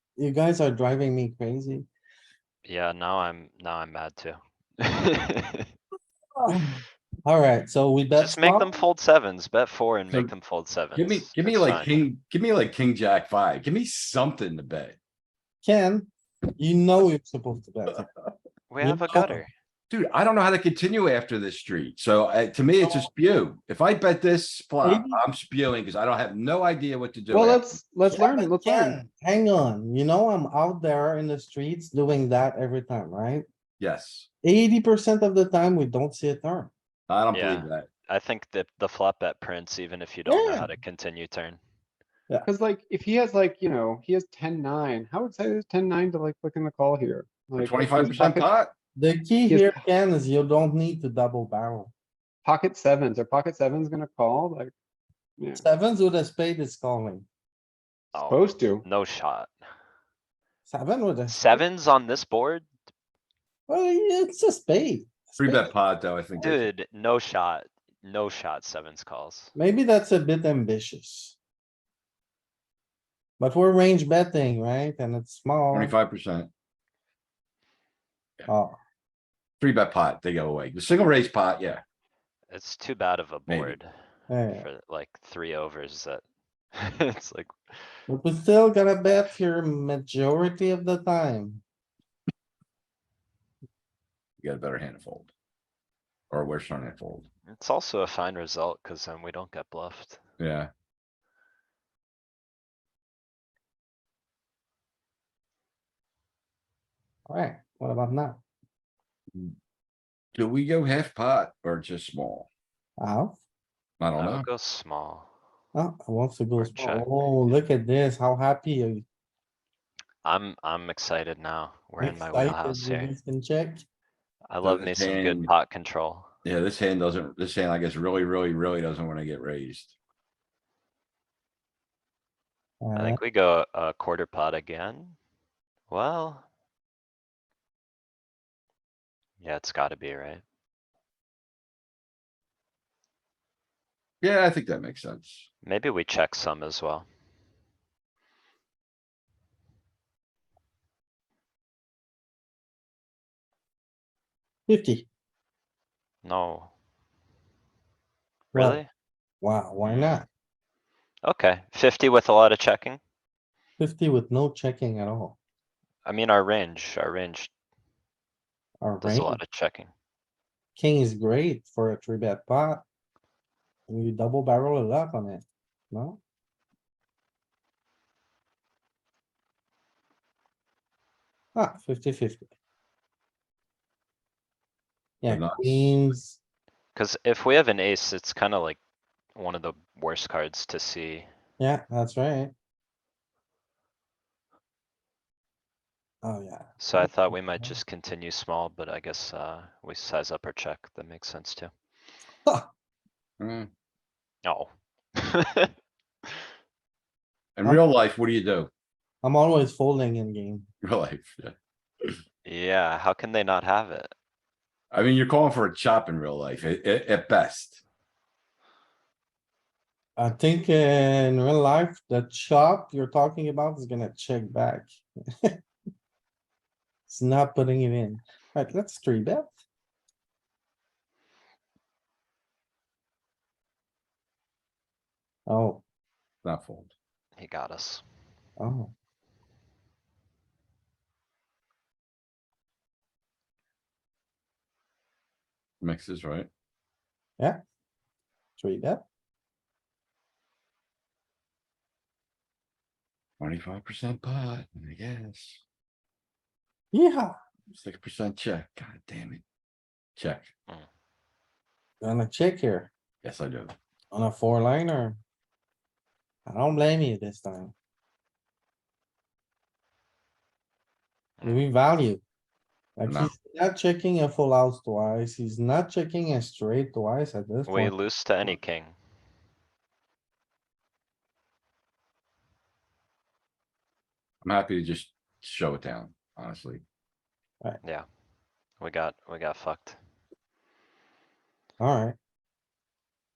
You guys are driving me crazy. Yeah, now I'm, now I'm mad too. Alright, so we bet Just make small. them fold sevens, bet four and So make them fold sevens. Give me, give me That's like fine. king, give me like king, jack five. Give me something to bet. Ken, you know you're supposed to bet. We you have a know- gutter. Dude, I don't know how to continue after this street. So uh, to me, it's Oh. a spew. If I bet this flop, Maybe- I'm spewing because I don't have no idea what to do. Well, after. let's, let's Yeah, learn it, but let's learn. Ken, Hang on, you know I'm out there in the streets doing that every time, right? Yes, Eighty percent of the time, we don't see a turn. I don't Yeah. believe that. I think that the flop bet prints, even if you don't know how to continue turn. Cause like, if he has like, you know, he has ten nine, how excited is ten nine to like look in the call here? Like, Twenty-five his percent pocket- pot? The key Yes. here, Ken, is you don't need to double barrel. Pocket sevens, or pocket sevens gonna call, like, yeah, Sevens with a spade is calling. Oh, supposed to. no shot. Seven with a, Sevens on this board? well, it's a spade. Three Spade. bet pot though, I think. that's- Dude, no shot, no shot sevens calls. Maybe that's a bit ambitious. But we're range betting, right? And it's small. Twenty-five percent, Oh, three bet pot, they go away. The single raise pot, yeah. It's too bad of a Maybe. board yeah, for like three overs that. It's like, but we still gotta bet here majority of the time. You got a better hand to fold. Or a worse hand to fold. it's also a fine result, cause then we don't get bluffed. Yeah, Alright, what about now? do we go half pot or just small? Ow, I don't I know. would go small. oh, I want to go, Or small. check. oh, look at this, how happy are you? I'm, I'm excited now. We're in my Excited wheelhouse you here. guys Can check, I love the me some hand. good pot control. Yeah, this hand doesn't, this hand, I guess, really, really, really doesn't wanna get raised. I uh, think we go a quarter pot again. Well. Yeah, it's gotta be, right? Yeah, I think that makes sense. Maybe we check some as well. fifty, No. Well- Really? wow, why not? Okay, fifty with a lot of checking. Fifty with no checking at all. I mean, our range, our range Our does a range, lot of checking. king is great for a three bet pot. You double barrel it up on it, no? Ah, fifty fifty. Yeah, Nice. queens, Cuz if we have an ace, it's kinda like one of the worst cards to see. yeah, that's right. Oh, yeah. So I thought we might Okay. just continue small, but I guess, uh, we size up our check. That makes sense too. Hmm. Oh. In Huh? real life, what do you do? I'm always folding in game. Real life, yeah. Yeah, how can they not have it? I mean, you're calling for a chop in real life, at, at best. I think uh, in real life, the chop you're talking about is gonna check back. It's not putting it in. Right, let's three bet. Oh, Not fold. He got us. oh. Mixes, right? Three bet. Twenty-five percent pot, I guess. Yeah, Six percent check. God damn it. Check. gonna check here Yes, I do. on a four liner. I don't blame you this time. We value. Like No. he's not checking a full house twice. He's not checking a straight twice at this We point. lose to any king. I'm happy to just show it down, honestly. We got, we got fucked. Alright.